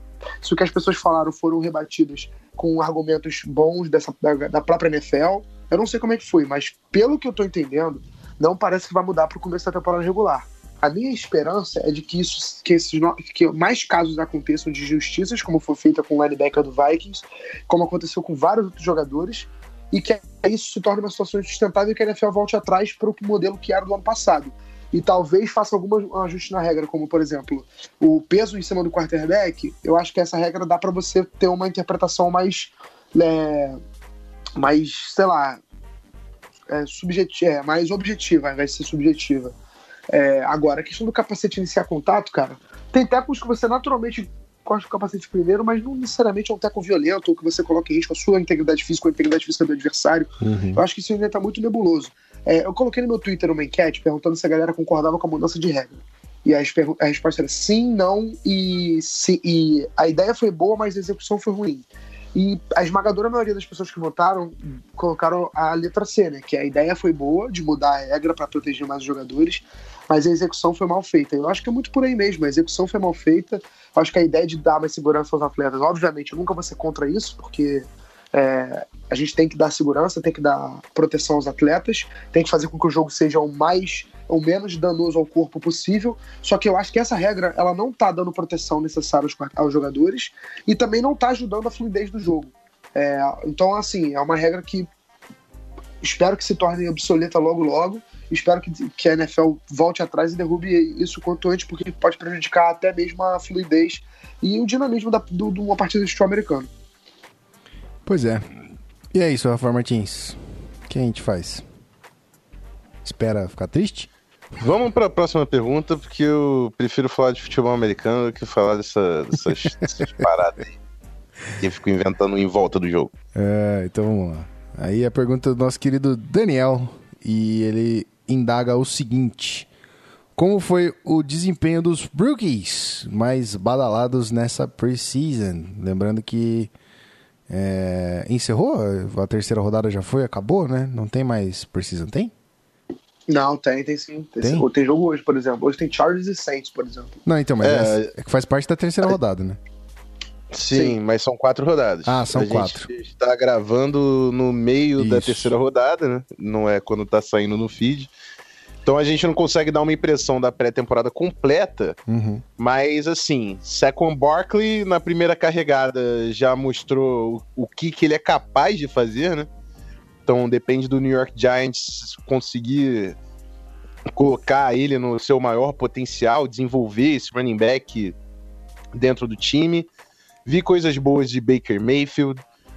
se o que as pessoas falaram foram rebatidas com argumentos bons dessa, da, da própria NFL. Eu não sei como é que foi, mas pelo que eu tô entendendo, não parece que vai mudar para o começo da temporada regular. A minha esperança é de que isso, que, esses, que mais casos aconteçam de justiças, como foi feita com o linebacker do Vikings, como aconteceu com vários outros jogadores, e que isso se torne uma situação sustentável e que a NFL volte atrás para o modelo que era do ano passado. E talvez faça algum ajuste na regra, como por exemplo, o peso em cima do quarterback. Eu acho que essa regra dá para você ter uma interpretação mais, é, mais, sei lá, é, subjetiva, é, mais objetiva, ao invés de ser subjetiva. É, agora, a questão do capacete iniciar contato, cara, tem tecos que você naturalmente corta o capacete primeiro, mas não necessariamente é um teco violento ou que você coloca em risco a sua integridade física ou a integridade física do adversário. Uhum. Eu acho que isso ainda tá muito nebuloso. É, eu coloquei no meu Twitter uma enquete perguntando se a galera concordava com a mudança de regra. E a, a resposta era sim, não e, sim, e a ideia foi boa, mas a execução foi ruim. E a esmagadora maioria das pessoas que votaram colocaram a letra C, né? Que a ideia foi boa de mudar a regra para proteger mais os jogadores, mas a execução foi mal feita. Eu acho que é muito por aí mesmo. A execução foi mal feita. Eu acho que a ideia de dar mais segurança aos atletas, obviamente, eu nunca vou ser contra isso, porque é, a gente tem que dar segurança, tem que dar proteção aos atletas, tem que fazer com que o jogo seja o mais o menos danoso ao corpo possível. Só que eu acho que essa regra ela não tá dando proteção necessária aos, aos jogadores e também não tá ajudando a fluidez do jogo. É, então, assim, é uma regra que espero que se torne obsoleta logo logo. Espero que, que a NFL volte atrás e derrube isso quanto antes, porque pode prejudicar até mesmo a fluidez e o dinamismo da, do, de uma partida de futebol americano. Pois é. E é isso, Rafael Martins. O que a gente faz? Espera ficar triste? Vamos para a próxima pergunta, porque eu prefiro falar de futebol americano do que falar dessa- dessas, dessas paradas aí. Que eu fico inventando em volta do jogo. É, então vamos lá. Aí a pergunta do nosso querido Daniel. E ele indaga o seguinte: Como foi o desempenho dos rookies mais badalados nessa preseason? Lembrando que é, encerrou, a terceira rodada já foi, acabou, né? Não tem mais preseason, tem? Não, tem, tem sim. Tem, Tem? tem jogo hoje, por exemplo. Hoje tem Chargers e Saints, por exemplo. Não, então, mas É. é que faz parte da terceira rodada, né? Sim, Sim. mas são quatro rodadas. Ah, são a quatro. gente está gravando no meio da Isso. terceira rodada, né? Não é quando tá saindo no feed. Então a gente não consegue dar uma impressão da pré-temporada completa, Uhum. mas assim, Saquon Barkley na primeira carregada já mostrou o, que, que ele é capaz de fazer, né? Então depende do New York Giants conseguir colocar ele no seu maior potencial, desenvolver esse running back dentro do time. Vi coisas boas de Baker Mayfield.